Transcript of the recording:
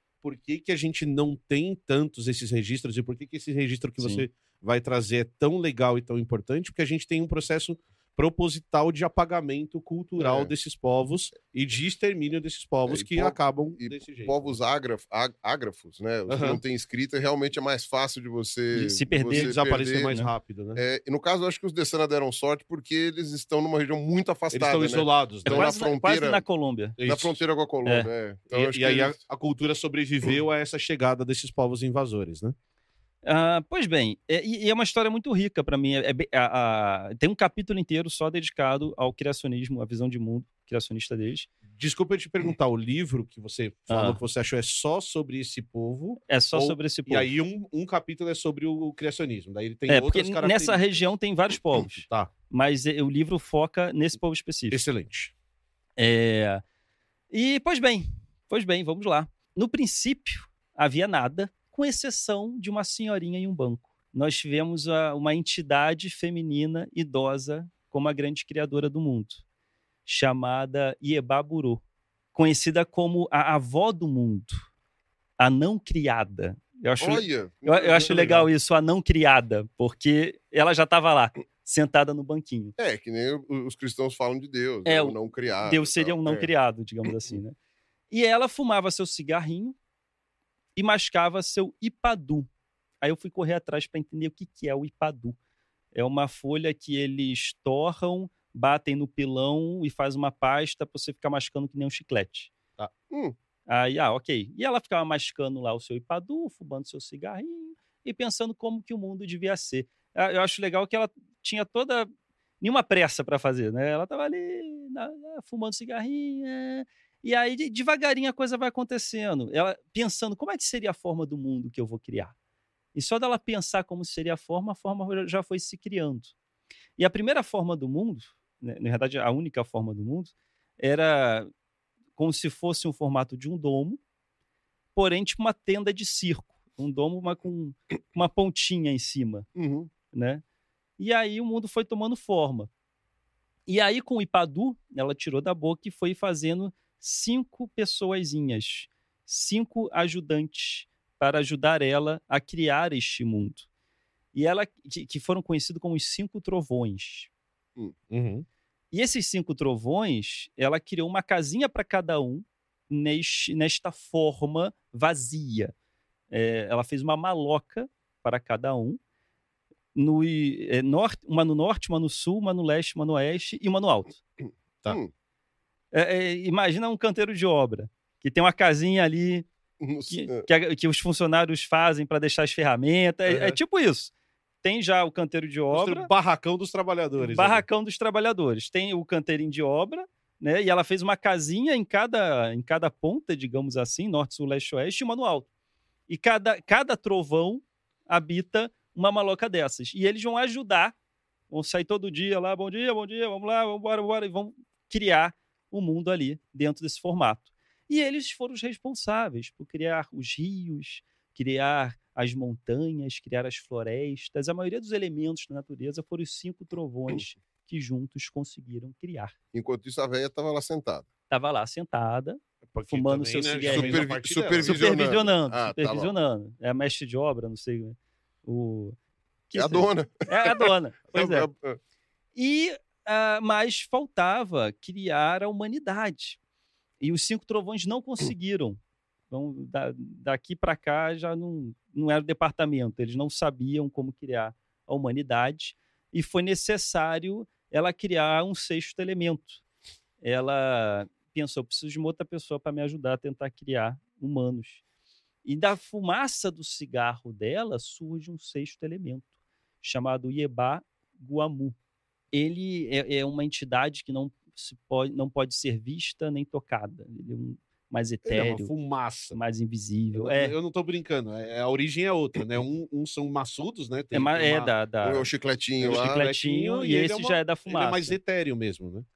por que, que a gente não tem tantos esses registros e por que, que esse registro que Sim. você vai trazer é tão legal e tão importante, porque a gente tem um processo proposital de apagamento cultural É. desses povos e de extermínio desses povos É, e que po- acabam E desse jeito. povos ágraf, ágrafos, né? Os que Aham. não têm escrita, realmente é mais fácil de você. De se perder, você desaparecer perder. mais né? rápido, né? É, e no caso, eu acho que os Dessana deram sorte porque eles estão numa região muito Eles afastada. estão né? isolados, É né? Então, na quase, na, quase fronteira- na Colômbia. Na Isso. fronteira com a Colômbia. é. Então, eu acho E, que e aí a, eles- a cultura sobreviveu a essa chegada desses povos invasores, né? Ah, pois bem, é, e, e é uma história muito rica para mim. É, bem- a- a- tem um capítulo inteiro só dedicado ao criacionismo, à visão de mundo criacionista deles. Desculpa eu te perguntar, o livro que você falou Ah. que você achou é só sobre esse povo É só Ou- sobre esse povo. E aí um, um capítulo é sobre o criacionismo. Daí ele tem é, porque nessa região tem vários povos, Tá, mas é, o livro foca nesse povo específico. excelente. É, E, pois bem, pois bem, vamos lá. No princípio, havia nada, com exceção de uma senhorinha em um banco. Nós tivemos a- uma entidade feminina idosa como a grande criadora do mundo, chamada Iebaburu, conhecida como a avó do mundo, a não criada. Eu acho, Olha. eu, eu acho legal isso, a não criada, porque ela já estava lá, sentada no banquinho. É, que nem os cristãos falam de Deus. É, né, o não criado. Deus seria um não É. criado, digamos assim, né? E ela fumava seu cigarrinho e mascava seu ipadu. Aí eu fui correr atrás para entender o que, que é o ipadu. É uma folha que eles torram, batem no pilão e faz uma pasta para você ficar mascando que nem um chiclete. Tá. Hum. Aí, ah, ok. E ela ficava mascando lá o seu ipadu, fumando seu cigarrinho e pensando como que o mundo devia ser. Ah, Eu acho legal que ela tinha toda nenhuma pressa para fazer, né? Ela tava ali na- na- fumando cigarrinho, é, e aí de- devagarinho a coisa vai acontecendo. Ela pensando como é que seria a forma do mundo que eu vou criar. E só dela pensar como seria a forma, a forma já foi se criando. E a primeira forma do mundo, né, na verdade a única forma do mundo, era como se fosse um formato de um domo, porém tipo uma tenda de circo, um domo mas com uma pontinha em cima Uhum. né? E aí o mundo foi tomando forma. E aí com o Ipadu, ela tirou da boca e foi fazendo cinco pessoazinhas, cinco ajudantes para ajudar ela a criar este mundo. E ela que, que foram conhecidos como os cinco trovões. Uhum. E esses cinco trovões, ela criou uma casinha para cada um neste, nesta forma vazia. É, ela fez uma maloca para cada um. No, é, norte, uma no norte, uma no sul, uma no leste, uma no oeste e uma no alto. Tá. Hum. É, é, imagina um canteiro de obra, que tem uma casinha ali que, que, a- que os funcionários fazem para deixar as ferramentas. É- É, tipo isso. Tem já o canteiro de obra. O barracão dos trabalhadores. ali. Barracão dos trabalhadores. Tem o canteirinho de obra, né? E ela fez uma casinha em cada, em cada ponta, digamos assim, norte, sul, leste, oeste, e uma no alto. E cada, cada trovão habita uma maloca dessas. E eles vão ajudar, vão sair todo dia lá, bom dia, bom dia, vamos lá, vamos embora, vamos embora, e vão criar o mundo ali dentro desse formato. E eles foram os responsáveis por criar os rios, criar as montanhas, criar as florestas. A maioria dos elementos da natureza foram os cinco trovões que juntos conseguiram criar. Enquanto isso, a velha estava lá sentada. Estava lá sentada, Porque fumando também, seu né, cigarrinho. Supervi- supervisionando. supervisionando, Ah, tá supervisionando. é a mestre de obra, não sei. O... É a dona. É a dona. Pois é. É, é. E, ah, mas faltava criar a humanidade. E os cinco trovões não conseguiram. Então, da- daqui para cá já não, não era o departamento, eles não sabiam como criar a humanidade. E foi necessário ela criar um sexto elemento. Ela pensou: preciso de uma outra pessoa para me ajudar a tentar criar humanos. E da fumaça do cigarro dela surge um sexto elemento, chamado Yeba Guamu. Ele é, é uma entidade que não, se pode, não pode ser vista nem tocada. Ele é um mais Ele é uma etéreo, fumaça. mais invisível. Eu, É, eu não tô brincando. é- a origem é outra, né? Um, uns são maçudos, né? é, Tem- é uma- da, da Um é o chicletinho o lá. chicletinho e, e ele é esse uma- já é da Ele fumaça. é mais etéreo mesmo, né?